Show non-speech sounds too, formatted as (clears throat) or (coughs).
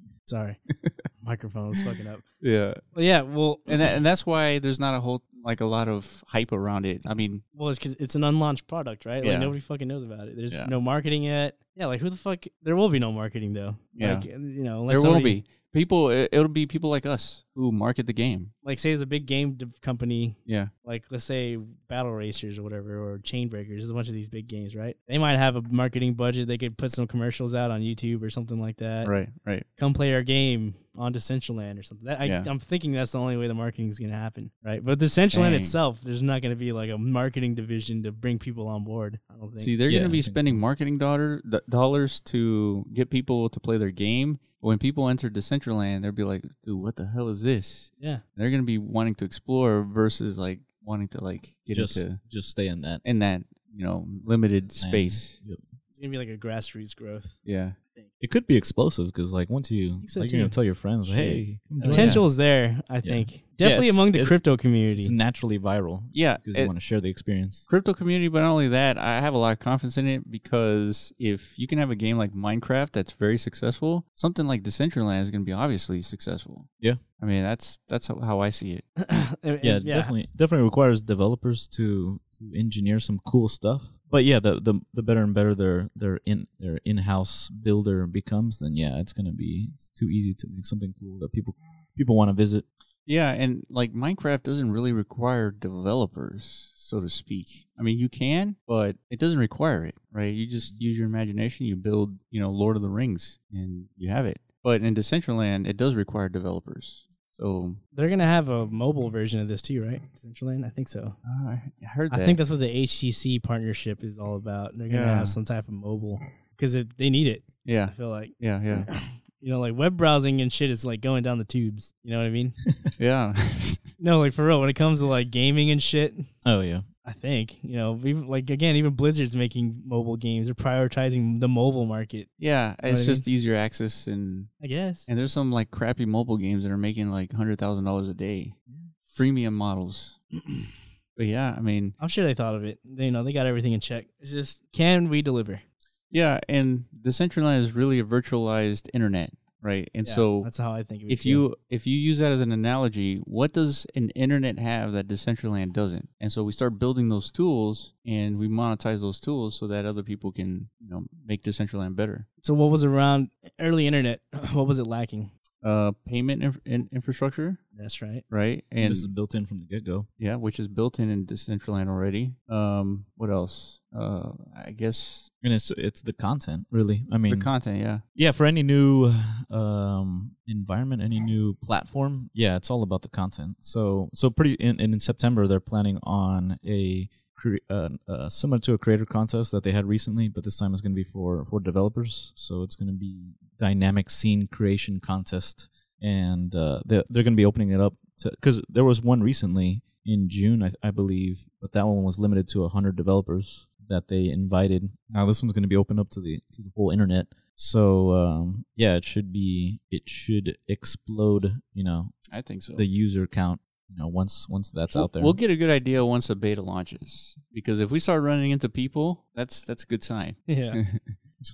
(laughs) Sorry, microphone was fucking up. yeah, Well, yeah. Well, and that, and that's why there's not a whole like a lot of hype around it. I mean, Well, it's because it's an unlaunched product, right? Yeah. Like nobody fucking knows about it. There's Yeah. no marketing yet. Yeah, like who the fuck? There will be no marketing though. Yeah. like, you know, unless there will somebody- be people. it- It'll be people like us who market the game. Like, say there's a big game dev- company, Yeah, like let's say Battle Racers or whatever, or Chain Breakers. There's a bunch of these big games, right? They might have a marketing budget. They could put some commercials out on YouTube or something like that. right, right. Come play our game on Decentraland or something. That, I, Yeah. I'm thinking that's the only way the marketing is going to happen, right? But Decentraland Dang. itself, there's not going to be like a marketing division to bring people on board. I don't think. See, they're Yeah, going to I be think spending marketing dollar, d- dollars to get people to play their game. When people enter Decentraland, they'll be like, "Dude, what the hell is this?" yeah. They're going to be wanting to explore versus like wanting to like get just into just stay in that in that you know limited lane. space. Yep. gonna be like a grassroots growth. Yeah. I think. It could be explosive because, like, once you, think so, like, you're going too. to tell your friends, Shit. hey, come join us." Potential is there, I think. Definitely it's- among the it- crypto It's community. naturally viral Yeah, because it- you want to share the experience. crypto community, but not only that, I have a lot of confidence in it because if you can have a game like Minecraft that's very successful, something like Decentraland is going to be obviously successful. Yeah. I mean that's that's how, how I see it. (coughs) And- yeah, and definitely definitely requires developers to, to engineer some cool stuff. But yeah, the, the the better and better their their in their in house builder becomes, then yeah, it's gonna be it's too easy to make something cool that people people want to visit. Yeah, and like Minecraft doesn't really require developers, so to speak. I mean, you can, but it doesn't require it, right? You just use your imagination, you build, you know, Lord of the Rings, and you have it. But in Decentraland, it does require developers. So They're gonna have a mobile version of this too, right? Decentraland, I think so. uh, I heard I that. think that's what the HTC partnership is all about. They're gonna Yeah. have some type of mobile because they need it. I yeah, feel like yeah, yeah. (laughs) you know, like web browsing and shit is like going down the tubes. You know what I mean? (laughs) Yeah. (laughs) no, like for real. When it comes to like gaming and shit, Oh yeah. I think you know, even, like again, even Blizzard's making mobile games. They're prioritizing the mobile market, yeah. what It's I just easier access and I guess. and there's some like crappy mobile games that are making like hundred thousand dollars a day. Freemium (clears throat) models. but yeah, I mean I'm sure they thought of it. They, you know, they got everything in check. It's just, can we deliver? yeah, and the centralized is really a virtualized internet, right? And Yeah, so that's how I think. Of it if too. you if you use that as an analogy, what does an internet have that Decentraland doesn't? And so we start building those tools and we monetize those tools so that other people can, you know, make Decentraland better. so what was around early internet? (laughs) What was it lacking? Uh, payment inf- in- infrastructure, That's right. right? And And this is built in from the get go. Yeah, which is built in in Decentraland already. Um, what else? Uh, I guess And it's it's the content, really. I mean the content. Yeah, yeah, for any new um, environment, any new platform, yeah, it's all about the content. So, so pretty. And, and in September, they're planning on a cre- uh, uh, similar to a creator contest that they had recently, but this time it's going to be for for developers. So it's going to be dynamic scene creation contest, and uh, they're, they're going to be opening it up because there was one recently in June, I, I believe, but that one was limited to hundred developers that they invited. Now this one's going to be open up to the to the whole internet. So um, yeah, it should be it should explode. You know I think so. the user count. You know once once that's we'll, out there. we'll get a good idea once the beta launches because if we start running into people, that's that's a good sign. (laughs) Yeah.